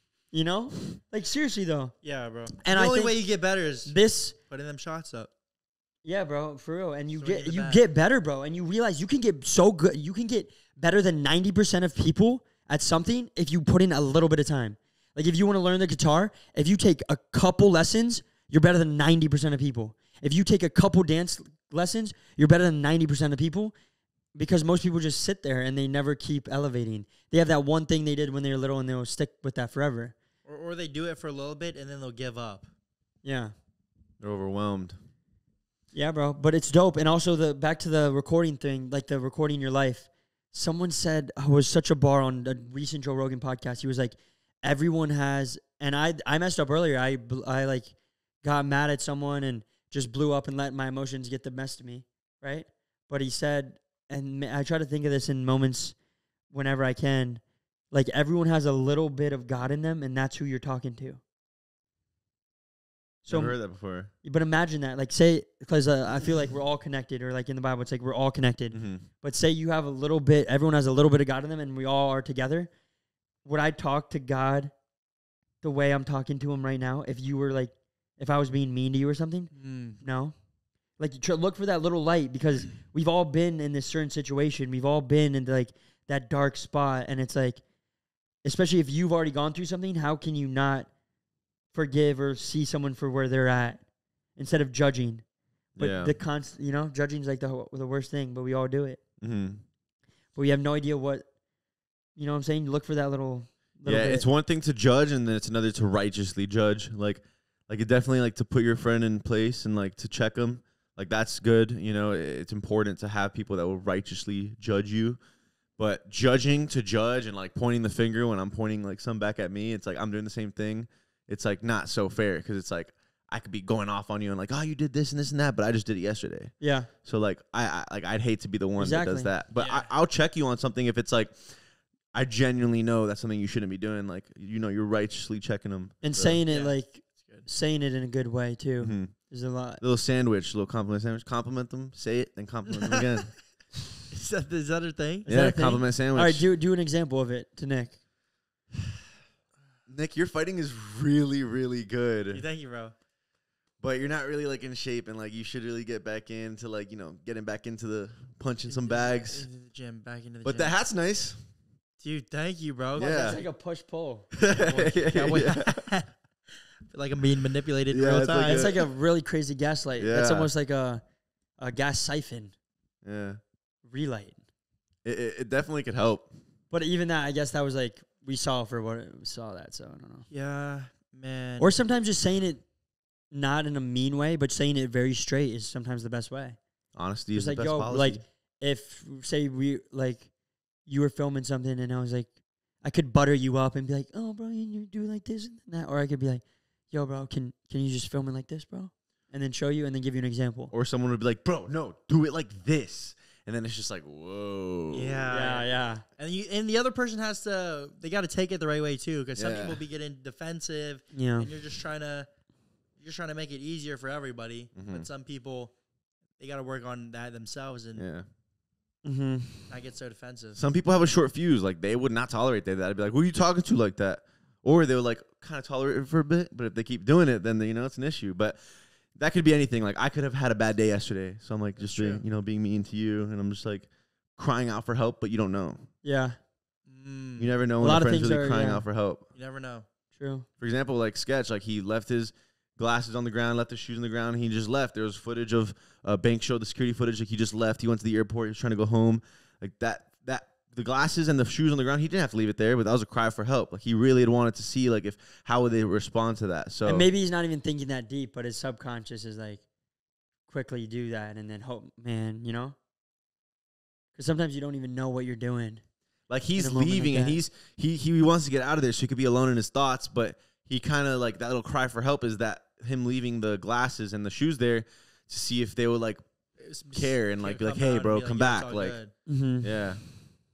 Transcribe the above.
you know, like seriously though. Yeah, bro. And the I only think way you get better is This putting them shots up. Yeah, bro, for real. And you So get get you bag. get better, bro, and you realize you can get so good. You can get better than 90% of people at something if you put in a little bit of time. Like if you want to learn the guitar, if you take a couple lessons, you're better than 90% of people. If you take a couple dance lessons, you're better than 90% of people because most people just sit there and they never keep elevating. They have that one thing they did when they were little and they'll stick with that forever. Or, or they do it for a little bit and then they'll give up. Yeah. They're overwhelmed. Yeah, bro. But it's dope. And also the back to the recording thing, like the recording your life. Someone said I was such a bar on a recent Joe Rogan podcast. He was like, everyone has, and I I messed up earlier. I I like got mad at someone and just blew up and let my emotions get the best of me, right? But he said, and I try to think of this in moments whenever I can. Like everyone has a little bit of God in them, and that's who you're talking to. So Never heard that before. but imagine that, like, say, because uh, I feel like we're all connected, or like in the Bible, it's like we're all connected. Mm-hmm. But say you have a little bit, everyone has a little bit of God in them, and we all are together. Would I talk to God the way I'm talking to him right now if you were like, if I was being mean to you or something? Mm. No. Like, tr- look for that little light because we've all been in this certain situation. We've all been in like that dark spot and it's like especially if you've already gone through something, how can you not forgive or see someone for where they're at instead of judging? But yeah. the const, you know, judging's like the the worst thing, but we all do it. hmm But we have no idea what you know what I'm saying? Look for that little, little Yeah, bit. it's one thing to judge, and then it's another to righteously judge. Like, like it definitely like to put your friend in place and like to check them. Like that's good. You know, it's important to have people that will righteously judge you. But judging to judge and like pointing the finger when I'm pointing like some back at me, it's like I'm doing the same thing. It's like not so fair because it's like I could be going off on you and like, oh, you did this and this and that, but I just did it yesterday. yeah. So like I, I like I'd hate to be the one that does Exactly. that. But Yeah. I, I'll check you on something if it's like I genuinely know that's something you shouldn't be doing. Like you know you're righteously checking them And saying it Yeah. like saying it in a good way too. hmm There's a lot. little sandwich, little compliment sandwich. Compliment them, say it, then compliment them again. Is that is that a thing? Is that yeah, a thing? compliment sandwich. All right, do do an example of it to Nick. Nick, your fighting is really really good, Thank you, bro. but you're not really like in shape, and like you should really get back into like you know getting back into the punching some bags. Into the gym, back into the But gym. the hat's nice. Dude, thank you, bro. Yeah. That's like a push pull. Yeah, wait. Yeah. I feel like I'm being manipulated in Yeah, real it's like time. It's like a really crazy gaslight. That's Yeah. almost like a a gas siphon yeah. Relight. It, it, it definitely could help. But even that, I guess that was like we saw for what we saw that. So I don't know. yeah, man. Or sometimes just saying it not in a mean way, but saying it very straight is sometimes the best way. Honesty Just is like the best yo, policy. like if say we like you were filming something and I was like, I could butter you up and be like, oh bro, you, you do like this and that, or I could be like, yo bro, can can you just film it like this, bro, and then show you and then give you an example. or someone would be like, "Bro, no, do it like this," and then it's just like, "Whoa." yeah, yeah, yeah. And you and the other person has to. They got to take it the right way too, because some Yeah. people be getting defensive, Yeah. and you're just trying to, you're just trying to make it easier for everybody. Mhm. But some people, they got to work on that themselves and Yeah. Mm-hmm. not get so defensive. Some people have a short fuse. Like they would not tolerate that. I'd be like, "Who are you talking to like that?" Or they would like kind of tolerate it for a bit, but if they keep doing it, then you know it's an issue. But that could be anything. Like I could have had a bad day yesterday, so I'm like just being, you know being mean to you, and I'm just like crying out for help, but you don't know. Yeah. Mm, You never know A when a, lot of friend's things really are- crying yeah. out for help. you never know. True. For example, like sketch, like he left his glasses on the ground, left his shoes on the ground, and he just left. There was footage of uh, Bank showed the security footage. Like he just left. He went to the airport. He was trying to go home. Like that. That the glasses and the shoes on the ground. He didn't have to leave it there, but that was a cry for help. Like he really had wanted to see like if how would they respond to that. So And maybe he's not even thinking that deep, but his subconscious is like, quickly do that and then hope, man, you know? Because sometimes you don't even know what you're doing. like he's a moment like leaving and he's he he wants to get out of there so he could be alone in his thoughts. But he kind of like that little cry for help is that him leaving the glasses and the shoes there to see if they would like care and like be like, hey, bro, come "Yo, it's back," like- Mm-hmm. Yeah.